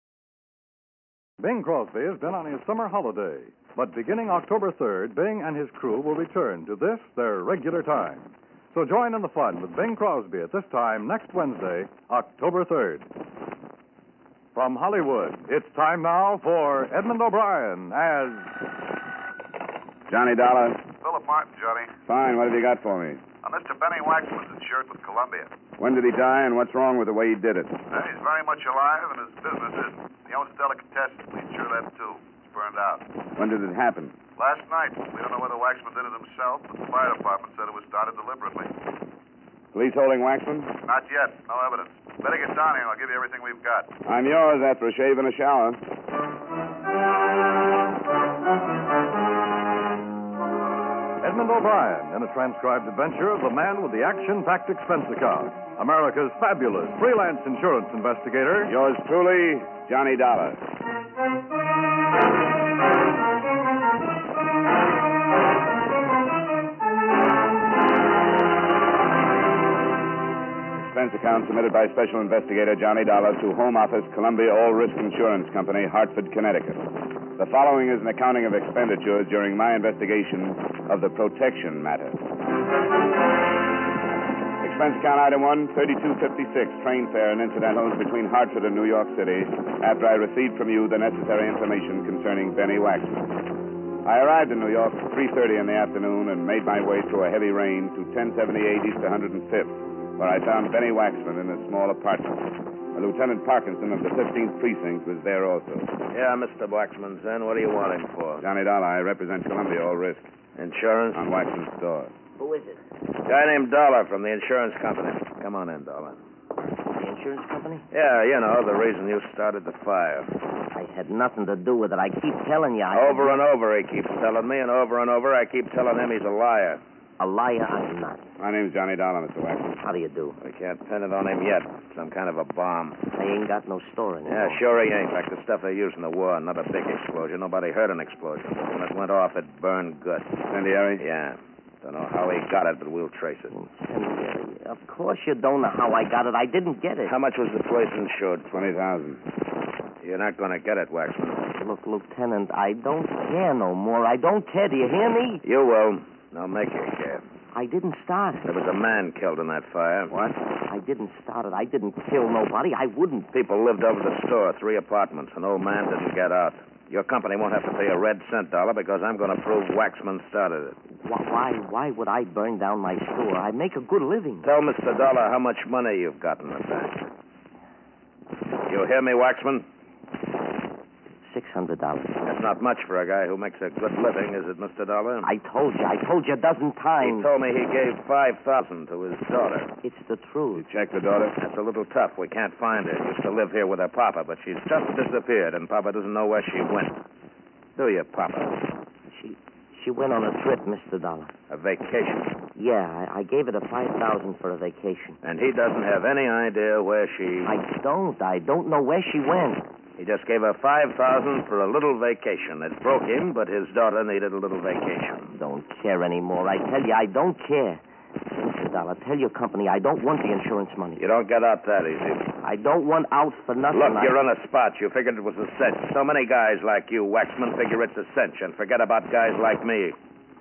Bing Crosby has been on his summer holiday, but beginning October 3rd, Bing and his crew will return to this, their regular time. So join in the fun with Bing Crosby at this time next Wednesday, October 3rd. From Hollywood, it's time now for Edmund O'Brien as. Johnny Dollar. Philip Martin, Johnny. Fine, what have you got for me? Now, Mr. Benny Waxman's insured with Columbia. When did he die and what's wrong with the way he did it? Uh, he's very much alive, and his business isn't. He owns Delicatessen. We insure that, too. It's burned out. When did it happen? Last night, we don't know whether Waxman did it himself, but the fire department said it was started deliberately. Police holding Waxman? Not yet. No evidence. Better get down here, and I'll give you everything we've got. I'm yours after a shave and a shower. Edmund O'Brien in a transcribed adventure of the man with the action packed expense account, America's fabulous freelance insurance investigator. Yours truly, Johnny Dollar. Expense account submitted by Special Investigator Johnny Dollar to Home Office, Columbia All Risk Insurance Company, Hartford, Connecticut. The following is an accounting of expenditures during my investigation of the protection matter. Expense account item one, 3256, train fare and incidentals between Hartford and New York City, after I received from you the necessary information concerning Benny Waxman. I arrived in New York at 3.30 in the afternoon and made my way through a heavy rain to 1078 East 105th, where I found Benny Waxman in a small apartment. Lieutenant Parkinson of the 15th Precinct was there also. Yeah, Mr. Waxman's in. What do you want him for? Johnny Dollar, I represent Columbia All Risk Insurance? on Waxman's store. Who is it? Guy named Dollar from the insurance company. Come on in, Dollar. The insurance company? Yeah, you know, the reason you started the fire. I had nothing to do with it. I keep telling you, I Over and over he keeps telling me, and over and over I keep telling him he's a liar. a liar. I'm not. My name's Johnny Dollar, Mr. Waxman. How do you do? We can't pin it on him yet. Some kind of a bomb. I ain't got no store in Yeah, sure he ain't. Like the stuff they used in the war. Not a big explosion. Nobody heard an explosion. When it went off, it burned good. Incendiary? Yeah. Don't know how he got it, but we'll trace it. Incendiary. Of course you don't know how I got it. I didn't get it. How much was the place insured for? 20,000. You're not going to get it, Waxman. Look, Lieutenant, I don't care no more. I don't care. Do you hear me? You will. Now make your cab. I didn't start it. There was a man killed in that fire. What? I didn't start it. I didn't kill nobody. I wouldn't. People lived over the store, three apartments. An old man didn't get out. Your company won't have to pay a red cent dollar because I'm going to prove Waxman started it. Wh- Why? Why would I burn down my store? I make a good living. Tell Mr. Dollar how much money you've got in the bank. You hear me, Waxman? Six hundred dollars. That's not much for a guy who makes a good living, is it, Mr. Dollar? I told you. I told you a dozen He times. told me he gave five thousand to his daughter. It's the truth. Check the daughter. That's a little tough. We can't find her. Used to live here with her papa, but she's just disappeared, and papa doesn't know where she went. Do you, papa? She she went on a trip, Mr. Dollar. A vacation. Yeah, I, I gave it a five thousand for a vacation. And he doesn't have any idea where she. I don't. I don't know where she went. He just gave her five thousand for a little vacation. It broke him, but his daughter needed a little vacation. Don't care anymore. I tell you, I don't care. Mr. Dollar, tell your company I don't want the insurance money. You don't get out that easy. I don't want out for nothing. Look, I- you're on a spot. You figured it was a cinch. So many guys like you, Waxman, figure it's a cinch, and forget about guys like me.